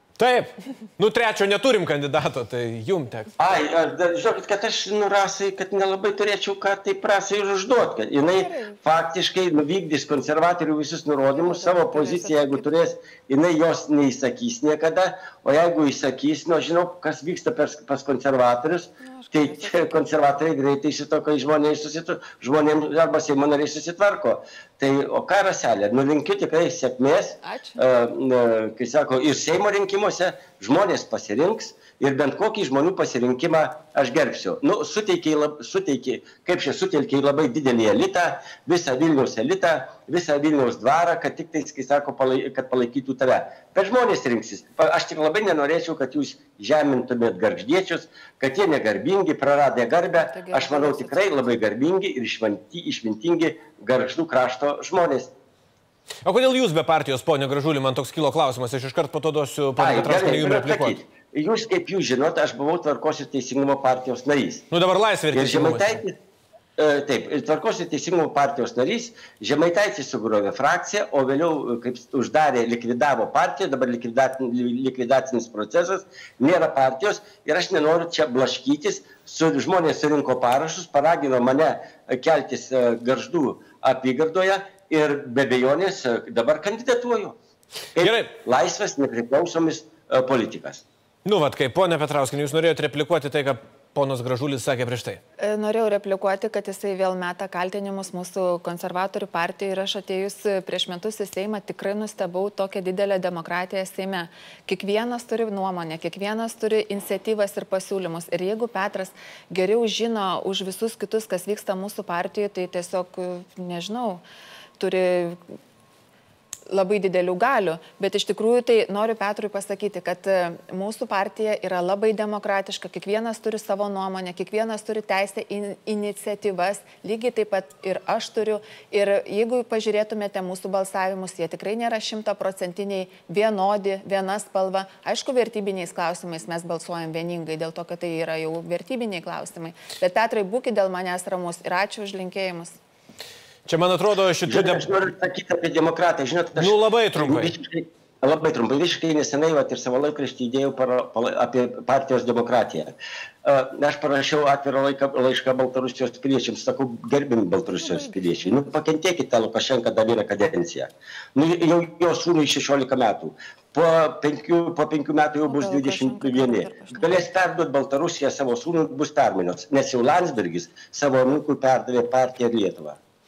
Taip, nu trečio neturim kandidato, tai jum teks. Ai, žinokit, kad aš nurasai, kad nelabai turėčiau ką tai prasai ir užduoti, kad jinai faktiškai nuvykdys konservatorių visus nurodymus, savo poziciją, jeigu turės, jinai jos neįsakys niekada, o jeigu įsakys, nu, žinau, kas vyksta pas, pas konservatorius, tai konservatoriai greitai šito, kai žmonės susitvarko, žmonėms arba Seimo nariai susitvarko. Tai, o ką raselė, nulinkiu tikrai sėkmės, Ačiū. uh, kai sako, ir Seimo rinkimuose žmonės pasirinks ir bent kokį žmonių pasirinkimą aš gerbsiu. Nu, suteikiai, lab, suteikiai, kaip čia sutelkiai labai didelį elitą, visą Vilniaus elitą, visą Vilniaus dvarą, kad tik tais, kai sako, palai, kad palaikytų tave. Bet žmonės rinksis. Aš tik labai nenorėčiau, kad jūs žemintumėt garždiečius, kad jie negarbingi, praradę garbę. Tai Aš manau tikrai labai garbingi ir išvanti- išmintingi garždų krašto žmonės. O kodėl jūs be partijos, ponė Gražulį, man toks kilo klausimas, aš iškart po to duosiu, ponė Ai, Petrauskinė, gerai, jums replikuoti. atsakyt. Jūs, kaip jūs žinote, aš buvau tvarkos ir teisingumo partijos narys. Nu dabar laisvė ir. Žemaitaitis, e, taip, tvarkos ir teisingumo partijos narys, Žemaitaitis sugrovė frakciją, o vėliau, e, kaip uždarė, likvidavo partiją, dabar likvidacinis procesas, nėra partijos ir aš nenoriu čia blaškytis, su, žmonės surinko parašus, paragino mane e, keltis garždų apygardoje ir be bejonės dabar kandidatuoju. Gerai. Laisvas, nepriklausomis politikas. Nu, vad, kaip ponė Petrauskinė, jūs norėjote replikuoti tai, ką ponas Gražulis sakė prieš tai. E, Norėjau replikuoti, kad jisai vėl meta kaltinimus mūsų konservatorių partijai ir aš atėjus prieš metus į Seimą tikrai nustebau tokią didelę demokratiją Seime. Kiekvienas turi nuomonę, kiekvienas turi iniciatyvas ir pasiūlymus. Ir jeigu Petras geriau žino už visus kitus, kas vyksta mūsų partijoje, tai tiesiog, nežinau, turi labai didelių galių, bet iš tikrųjų tai noriu Petrui pasakyti, kad e, mūsų partija yra labai demokratiška, kiekvienas turi savo nuomonę, kiekvienas turi teisę į iniciatyvas, lygiai taip pat ir aš turiu. Ir jeigu pažiūrėtumėte mūsų balsavimus, jie tikrai nėra šimtaprocentiniai vienodi, viena spalva. Aišku, vertybiniais klausimais mes balsuojam vieningai, dėl to, kad tai yra jau vertybiniai klausimai. Bet Petrai, būkite dėl manęs ramus ir ačiū už linkėjimus. Čia, man atrodo, šitų... Žinot, aš noriu sakyti apie demokratą. Žinot, aš, Nu, labai trumpai. Visiškai, labai trumpai. Visiškai nesenai vat, ir savo laikraštį įdėjau para, pala, apie partijos demokratiją. Aš parašiau atvirą laiką, laišką Baltarusijos piliečiams. Sakau, gerbim Baltarusijos piliečiai. Nu, pakentėkite Lukašenką dar vieną kadenciją. Nu, jau jo sūnui 16 metų. Po penkių, po penkių metų jau bus O gal Lukašenka 21. dar kažką? Galės perduoti Baltarusiją savo sūnui, bus permainos. Nes jau Landsbergis savo anūkui perdavė partiją ir Lietuvą.